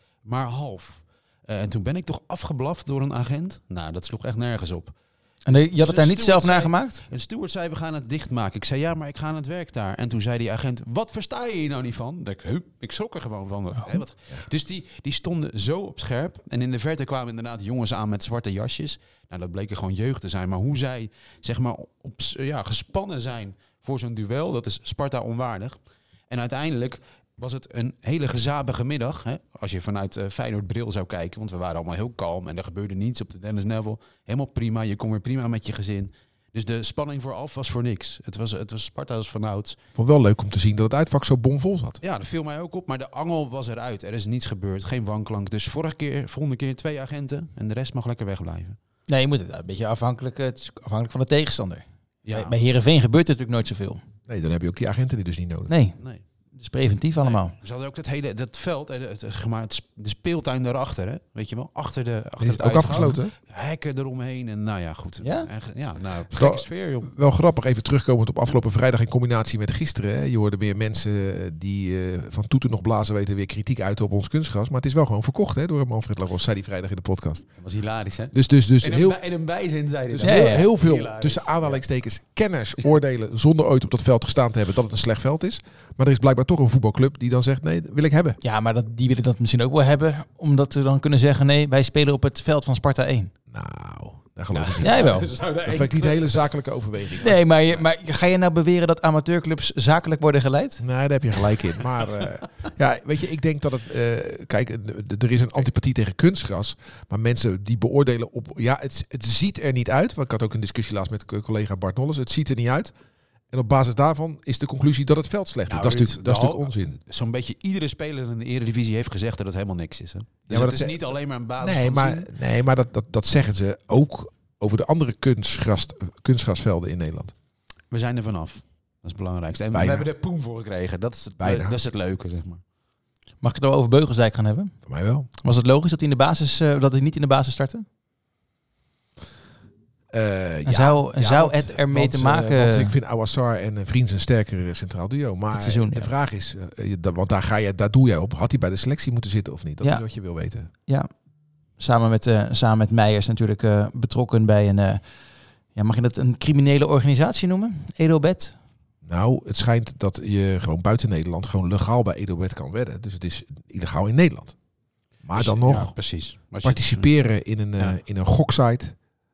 Maar half. Eh, en toen ben ik toch afgeblaft door een agent. Nou, dat sloeg echt nergens op. en eh, je had het daar niet Stuart zelf zei- nagemaakt? En Stuart zei, we gaan het dichtmaken. Ik zei, ja, maar ik ga aan het werk daar. En toen zei die agent, wat versta je hier nou niet van? Dat Ik, "Huh?" ik schrok er gewoon van. Hè, wat? Dus die, die stonden zo op scherp. En in de verte kwamen inderdaad jongens aan met zwarte jasjes. Nou, dat bleken gewoon jeugd te zijn. Maar hoe zij, zeg maar, op, s- ja, gespannen zijn voor zo'n duel, dat is Sparta onwaardig. En uiteindelijk was het een hele gezabige middag. Hè? Als je vanuit eh, Feyenoord Bril zou kijken, want we waren allemaal heel kalm. En er gebeurde niets op de Dennis Neville. Helemaal prima, je kon weer prima met je gezin. Dus de spanning vooraf was voor niks. Het was, het was Sparta als vanouds. Vond wel leuk om te zien dat het uitvak zo bomvol zat. Ja, dat viel mij ook op. Maar de angel was eruit. Er is niets gebeurd. Geen wanklank. Dus vorige keer, volgende keer twee agenten. En de rest mag lekker wegblijven. Nee, je moet het een beetje afhankelijk, eh, het is afhankelijk van de tegenstander. Ja, Bij, bij Heerenveen gebeurt er natuurlijk nooit zoveel. Nee, dan heb je ook die agenten die dus niet nodig. Nee. nee. is preventief allemaal. Ze hadden ook dat hele dat veld, eh, het, het, zeg maar, het sp- de speeltuin daarachter, hè? weet je wel? Achter, de, achter Is het het ook uitgang. afgesloten? Hekken eromheen en nou ja, goed. Ja? En ge- ja nou, gekke Wel- sfeer, joh. Wel grappig, even terugkomend op afgelopen vrijdag in combinatie met gisteren. Hè. Je hoorde weer mensen eh, die eh, van toeten nog blazen weten weer kritiek uiten op ons kunstgras. Maar het is wel gewoon verkocht hè, door Manfred Laros, zei die vrijdag in de podcast. Dat was hilarisch, hè? Dus, dus, dus in, heel, een, bij- in een bijzin zei hij dus dat. Ja, heel, ja. heel veel, Hilarisch. tussen aanhalingstekens, kenners oordelen zonder ooit op dat veld gestaan te hebben dat het een slecht veld is. Maar er is blijkbaar toch een voetbalclub die dan zegt, nee, dat wil ik hebben. Ja, maar dat, die willen dat misschien ook wel hebben. Omdat ze dan kunnen zeggen, nee, wij spelen op het veld van Sparta 1. Nou, daar geloof ik niet. Jij wel. Ze zouden Dat één- vind ik niet de hele zakelijke overweging. Nee, maar, je- maar ga je nou beweren dat amateurclubs zakelijk worden geleid? Nee, daar heb je gelijk in. Maar eh, ja, weet je, ik denk dat het... eh, kijk, eh, d- er is een antipathie tegen kunstgras. Maar mensen die beoordelen op... Ja, het, het ziet er niet uit. Want ik had ook een discussie laatst met eh, collega Bart Nolles. Het ziet er niet uit. En op basis daarvan is de conclusie dat het veld slecht is. Nou, dat is Ruud, natuurlijk, dat is de natuurlijk hal- onzin. Zo'n beetje iedere speler in de Eredivisie heeft gezegd dat het helemaal niks is. Hè? Dus maar het dat is ze- niet alleen maar een basis Nee, van maar, zien. nee, maar dat, dat, dat zeggen ze ook over de andere kunstgras, kunstgrasvelden in Nederland. We zijn er vanaf. Dat is het belangrijkste. En we Bijna. hebben er poen voor gekregen. Dat is, het, Bijna. dat is het leuke, zeg maar. Mag ik het wel over Beugelsdijk gaan hebben? Voor mij wel. Was het logisch dat hij, in de basis, eh, dat hij niet in de basis startte? Eh, En zou, en Ja, zou want- het ermee want, te eh, maken... want ik vind Awassar en eh, Vriends een sterker eh, centraal duo. Maar Dit seizoen, de ja. vraag is, eh, je- da- want daar, ga je, daar doe jij op. Had hij bij de selectie moeten zitten of niet? Dat Ja. is wat je wil weten. samen met, eh, samen met Meijers natuurlijk eh, betrokken bij een, eh, ja, mag je dat een criminele organisatie noemen? Edelbed. Nou, het schijnt dat je gewoon buiten Nederland gewoon legaal bij Edelbert kan wedden. Dus het is illegaal in Nederland. Maar Dus- dan Ja, nog, precies. Maar als je- participeren in een, eh, Ja. in een goksite